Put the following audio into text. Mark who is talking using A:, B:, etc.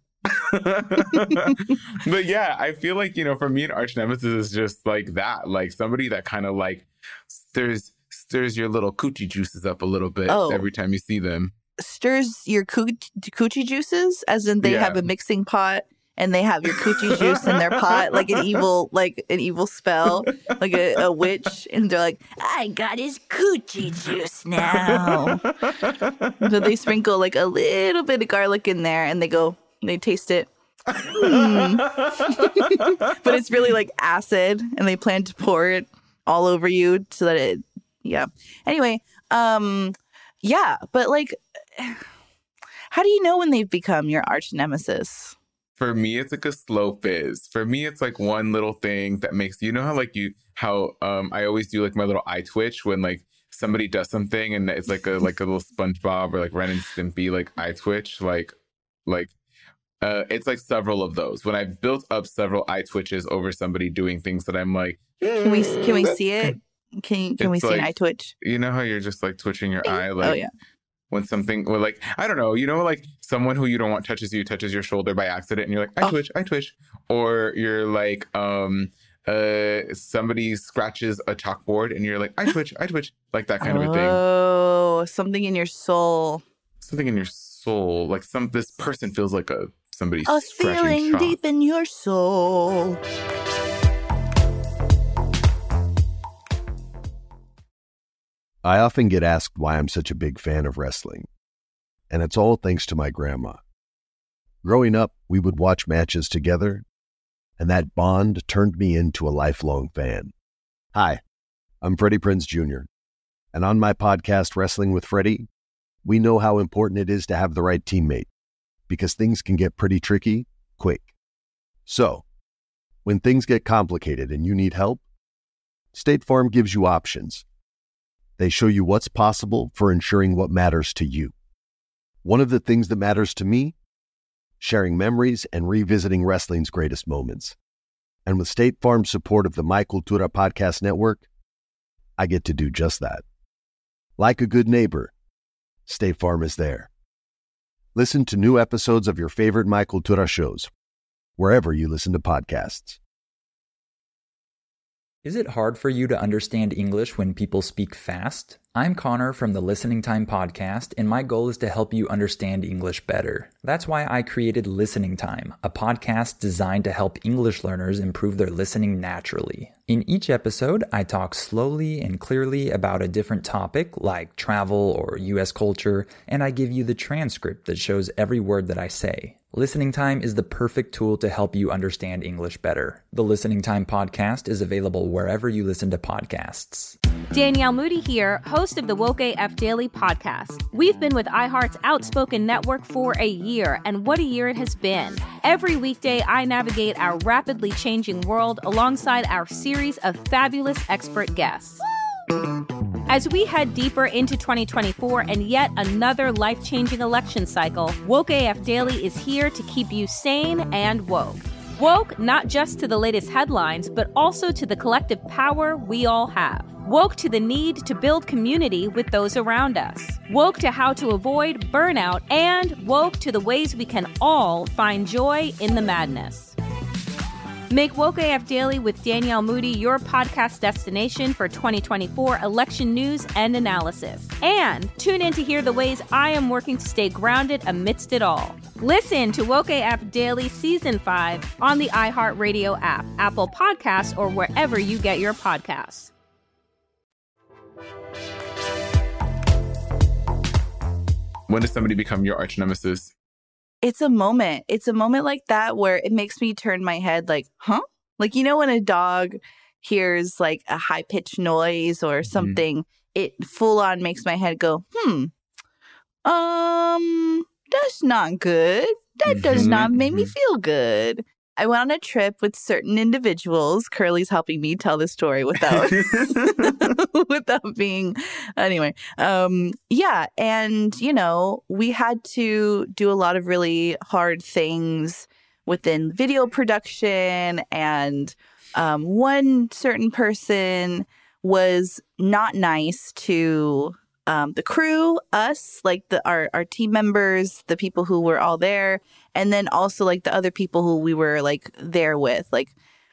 A: but yeah, I feel like you know, for me, an arch nemesis is just like that, like somebody that kind of like stirs stirs your little coochie juices up a little bit
B: Oh.
A: every time you see them.
B: stirs your cooch- coochie juices as in they have a mixing pot and they have your coochie juice in their pot like an evil like an evil spell like a, a witch and they're like i got his coochie juice now so they sprinkle like a little bit of garlic in there and they go they taste it Hmm. but it's really like acid and they plan to pour it all over you so that it yeah anyway um yeah but like how do you know when they've become your arch nemesis
A: For me, it's like a slow fizz. For me, it's like one little thing that makes you know how like you how um I always do like my little eye twitch when like somebody does something and it's like a like a little SpongeBob or like Ren and Stimpy like eye twitch like like uh it's like several of those when I've built up several eye twitches over somebody doing things that I'm like
B: can we can we
A: "Mm,
B: see it can can we see an eye twitch
A: you know how you're just like twitching your eye like
B: oh yeah
A: when something or like I don't know, you know, like someone who you don't want touches you touches your shoulder by accident and you're like, I
B: Oh.
A: twitch, I twitch. Or you're like, um uh somebody scratches a chalkboard and you're like, I twitch, I twitch, like that kind of a thing.
B: oh something in your soul
A: Something in your soul. Like some this person feels like a somebody
B: a feeling
A: chalk.
B: deep in your soul
C: I often get asked why I'm such a big fan of wrestling, and it's all thanks to my grandma. Growing up, we would watch matches together, and that bond turned me into a lifelong fan. Hi, I'm Freddie Prinze Jr., and on my podcast, Wrestling with Freddie, we know how important it is to have the right teammate because things can get pretty tricky quick. So, when things get complicated and you need help, State Farm gives you options. They show you what's possible for ensuring what matters to you. One of the things that matters to me sharing memories and revisiting wrestling's greatest moments. And with State Farm's support of the My Cultura Podcast Network, I get to do just that. Like a good neighbor, State Farm is there. Listen to new episodes of your favorite My Cultura shows wherever you listen to podcasts.
D: Is it hard for you to understand English when people speak fast? I'm Connor from the Listening Time Podcast, and my goal is to help you understand English better. That's why I created Listening Time, a podcast designed to help English learners improve their listening naturally. In each episode, I talk slowly and clearly about a different topic, like travel or US culture, and I give you the transcript that shows every word that I say. Listening Time is the perfect tool to help you understand English better. The Listening Time podcast is available wherever you listen to podcasts.
E: Danielle Moody here, host of the Woke AF Daily podcast. We've been with iHeart's Outspoken Network for a year, and what a year it has been. Every weekday, I navigate our rapidly changing world alongside our series of fabulous expert guests. As we head deeper into 2024 and yet another life changing election cycle, Woke AF Daily is here to keep you sane and woke. Woke not just to the latest headlines, but also to the collective power we all have. Woke to the need to build community with those around us. Woke to how to avoid burnout, and woke to the ways we can all find joy in the madness. Make Woke AF Daily with Danielle Moody your podcast destination for 2024 election news and analysis. And tune in to hear the ways I am working to stay grounded amidst it all. Listen to Woke AF Daily Season 5 on the iHeartRadio app, Apple Podcasts, or wherever you get your podcasts.
A: When does somebody become your arch nemesis?
B: It's a moment. It's a moment like that where it makes me turn my head like, huh? Like, you know, when a dog hears like a high pitched noise or
A: Mm-hmm.
B: something, it full on makes my head go, hmm, um, that's not good. That does
A: Mhm,
B: not make me
A: mhm.
B: feel good. I went on a trip with certain individuals. Curly's helping me tell the story without without being anyway um yeah and you know we had to do a lot of really hard things within video production and um one certain person was not nice to um, the crew, us, like the our our team members, the people who were all there, and then also like the other people who we were like there with, like